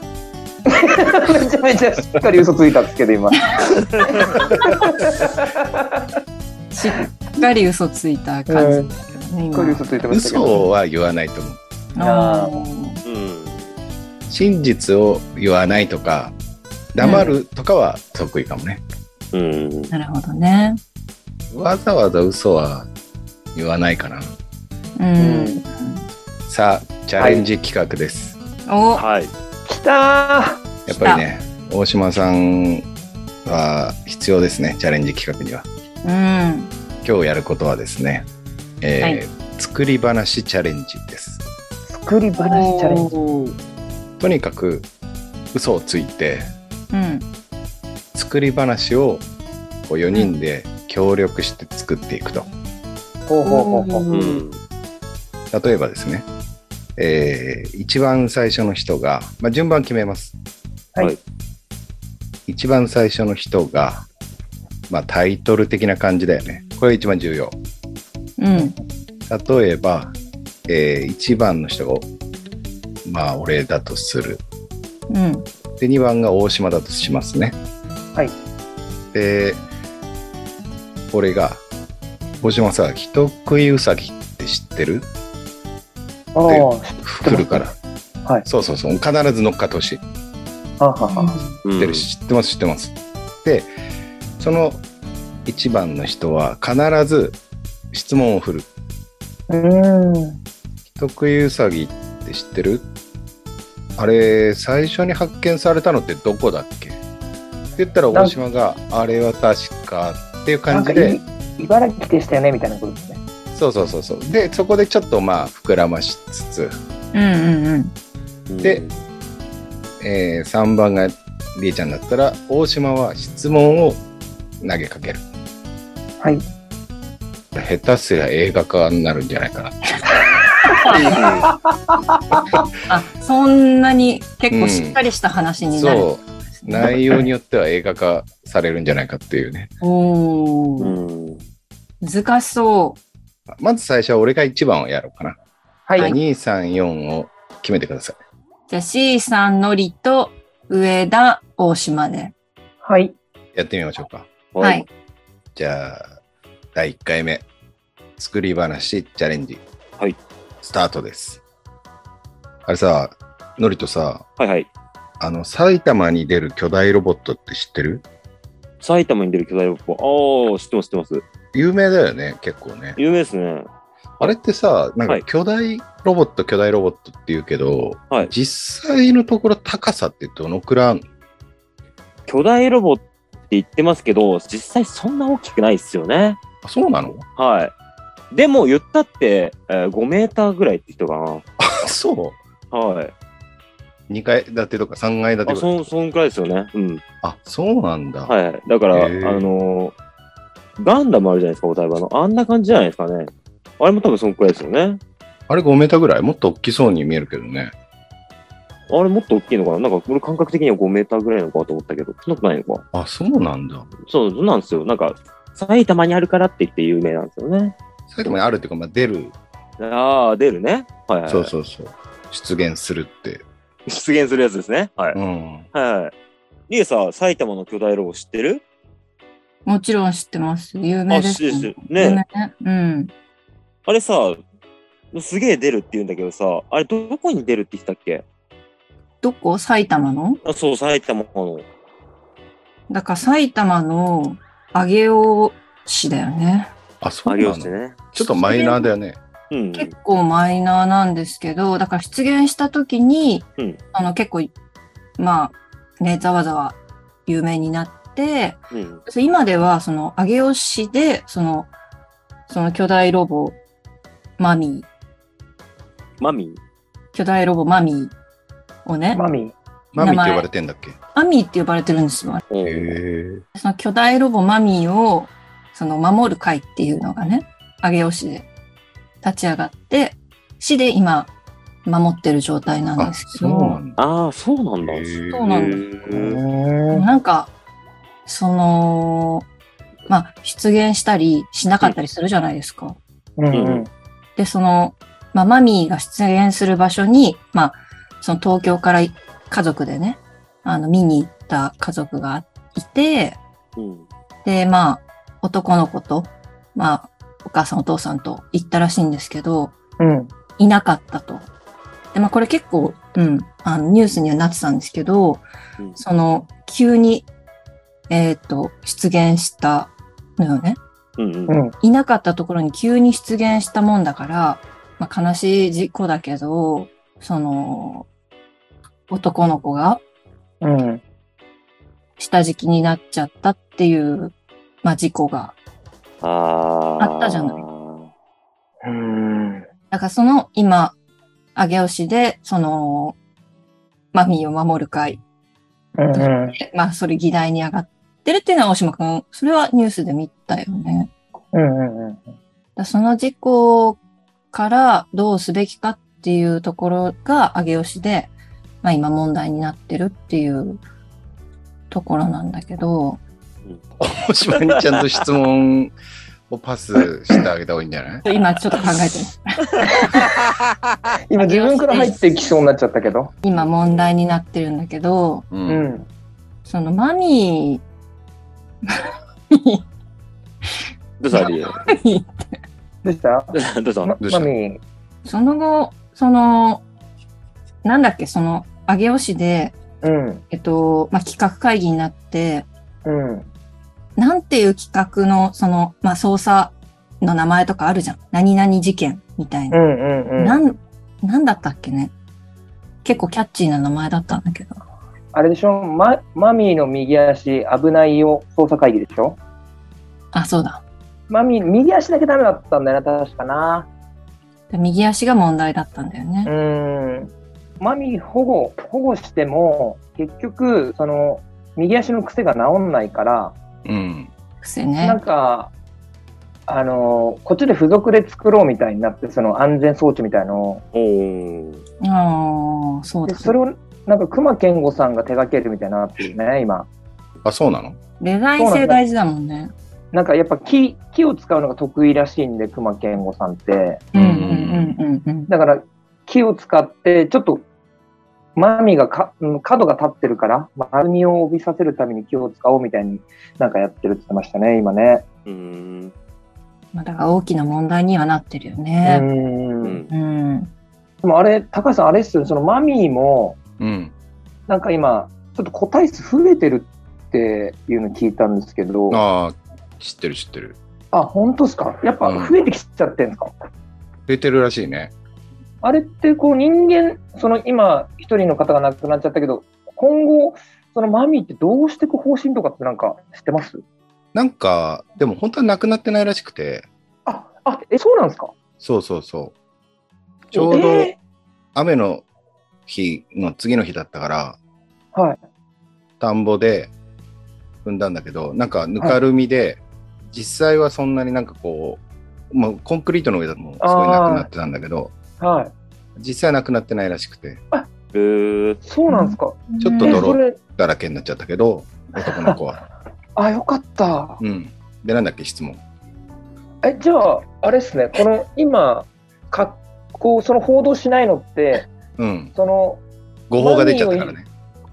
めちゃめちゃしっかり嘘ついたんですけど今しっかり嘘ついたう感んじしだけどね、っかり嘘ついてましたけ嘘どは言わないと思う。今。あうんうん真実を言わないとか、黙るとかは得意かもね。うん。なるほどね。わざわざ嘘は言わないかな。うん。うんさあ、チャレンジ企画です。お、はい。きたーやっぱりね、大島さんは必要ですね、チャレンジ企画には。うん。今日やることはですね、えーはい作り話チャレンジです。作り話チャレンジおーとにかく嘘をついて、うん。作り話をこう4人で協力して作っていくと。ほうほうほうほうううんん。例えばですね、えー一番最初の人が、まあ、順番決めます。はいはい一番最初の人が、まあ、タイトル的な感じだよね。これが一番重要。うん。例えば、えー一番の人が、まあ、俺だとする。うん。で、2番が大島だとしますね。はい。で、俺が、大島さ、人食いうさぎって知ってるおー来るから。はいそうそうそう。必ず乗っかってほしい。はははう知んってるし、知ってます、知ってます。で、その1番の人は必ず質問を振る。うーん人食いうさぎって知ってるあれ、最初に発見されたのってどこだっけって言ったらなん大島が、あれは確かっていうな感んかじいで、茨城でしたよねみたいなことですねそうそうそうそう。で、そこでちょっとまあ、膨らましつつ、うんうんうん。でえ3番がりえちゃんだったら、大島は質問を投げかける。はい。下手すりゃ映画化になるんじゃないかな。あ、そんなに結構しっかりした話になる。そう。内容によっては映画化されるんじゃないかっていうね。おうー、ん。難しそう。まず最初は俺が1番をやろうかな。はい。じゃあ2、3、4を決めてください。じゃあ C さん、のりと、上田、大島で。はい。やってみましょうか。はい。。じゃあ、第1回目。作り話チャレンジ。はい。スタートです。あれさ、のりとさ、はいはい。あの、埼玉に出る巨大ロボットって知ってる埼玉に出る巨大ロボ。ああ、知ってます、知ってます。有名だよね、結構ね。有名ですね。あれってさ、なんはかい巨大ロボット、巨大ロボットって言うけど、はい実際のところ高さってどのくらいあんの巨大ロボって言ってますけど、実際そんな大きくないっすよね。あそうなのはい。でも言ったって、えー5メーターぐらいって人かそな。はい。う。2階建てとか3階建てとか。あ、そん、そんくらいですよね。うん。あ、そうなんだ。はい。だから、あへーのーガンダムあるじゃないですか、お台場の。あんな感じじゃないですかね。あれも多分そんくらいですよね。あれ5メーターぐらいもっと大きそうに見えるけどね。あれもっと大きいのかななんか、俺感覚的には5メーターぐらいなのかと思ったけど、そんなことないのか。あ、そうなんだ。そう、そうなんですよ。なんか、埼玉にあるからって言って有名なんですよね。埼玉にあるっていうか、まあ、出る。ああ、出るね。はい、はい。そうそうそう。出現するって。う。出現するやつですね。はい。うん。はいはい。リエさん、埼玉の巨大ロボ知ってるもちろん知ってます。有名あ、で知っす。てる知ってる。有ね名ね。うん。あれさ、すげえ出るって言うんだけどさ、あれどこに出るって言ってたっけどこ埼玉のあ、そう、埼玉の。だから埼玉の上尾市だよね。あ、そう有な吉のね。ちょっとマイナーだよね。うん。結構マイナーなんですけど、だから出現した時に、うんあの結構、まあ、ね、ざわざわ有名になって、うん。そう今ではその上尾市で、その、その巨大ロボ、マミー、マミ巨大ロボマミーをね、マミー。マミって呼ばれてんだっけマミーって呼ばれてるんですよ。ー。へえ。その巨大ロボマミーをその守る会っていうのがね、上尾市で立ち上がって、市で今守ってる状態なんあ、ですけそうなど、んだ。ああ、そうなんだ。へへーそうなんだうーーん。なんか、その、まあ、出現したりしなかったりするじゃないですか。うんうん。で、その、まあ、マミーが出現する場所に、まあ、その東京から家族でね、あの、見に行った家族がいて、うん。で、まあ、男の子と、まあ、お母さんお父さんと行ったらしいんですけど、うん。いなかったと。で、まあ、これ結構、うん、あのニュースにはなってたんですけど、うんその、急に、えっ、と、出現したのよね。うんうんう。ん。いなかったところに急に出現したもんだから、まあ、悲しい事故だけど、その、男の子がうん。下敷きになっちゃったっていう、まあ、事故がああ。あったじゃないうん。だからその今、上尾市で、その、マミーを守る会、うん。まあそれ議題に上がってるっていうのは大島くん、それはニュースで見たよね。うん。うん。だからその事故からどうすべきかっていうところが上尾市で、まあ今問題になってるっていうところなんだけど、大島にちゃんと質問をパスしてあげた方がいいんじゃない今ちょっと考えてます。今自分から入ってきそうになっちゃったけど。今問題になってるんだけど、う。うんん。そのマミどうしたリエー、どうしたどう したどうしたまどうしたマミー。その後、その、なんだっけ、その、上尾市で、うん。えっと、まあ、企画会議になって、うん。なんていう企画の、その、まあ、捜査の名前とかあるじゃん。何々事件みたいうんうな。んうなん。ん、なんだったっけね。結構キャッチーな名前だったんだけど。あれでしょママミーの右足危ないよ捜査会議でしょあ、そうだ。マミー、右足だけダメだったんだよな、確かな。で右足が問題だったんだようね。ーん。マミー保護、保護しても、結局、その、右足の癖が治んないから、うん。癖なねん。か、あの、こっちで付属で作ろうみたいになって、その安全装置みたいのを、おーああ、そうでだ。それをなんか熊健吾さんが手掛けるみたいになってるね、今。あ、そうなのデザイン性大事だもんね。なんかやっぱ木、木を使うのが得意らしいんで、熊健吾さんって。うんううんんうんうんうん。だから木を使って、ちょっと、マミがかうん角が立ってるから、丸みを帯びさせるために木を使おうみたいになんかやってるって言ってましたね、今ね。うーん。まあだから大きな問題にはなってるよう。ね。うんうん。ん。でもあれ、高橋さん、あれっすよね、そのマミーも、うん。なんか今、ちょっと個体数増えてるっていうの聞いたんですけど、ああ、あ、知ってる知ってる。本当っすかやっぱ増えてきちゃってるんですか、出てるらしいね。あれってこう人間、その今、一人の方が亡くなっちゃったけど、今後、そのマミーってどうしていく方針とかってなんか知ってますなんか、でも本当はなくなってないらしくて、あ、あ、え、そうなんですかそうそうそう。ちょうどえ雨の日の次の日だったから、ーはい。田んぼで踏んだんだけど、なんかぬかるみで、実際はそんなになんかこう、もうコンクリートの上だともうすごいなくなってたんだけど、はい。実際はなくなってないらしくて、えー、そうなんですか、ちょっとえ泥それ、だらけになっちゃったけど、男の子 は。あ、よかった。うん。で、なんだっけ、質問。え、じゃあ、あれですね、この今、格好、その報道しないのって、うん。その、誤報が出ちゃったからね。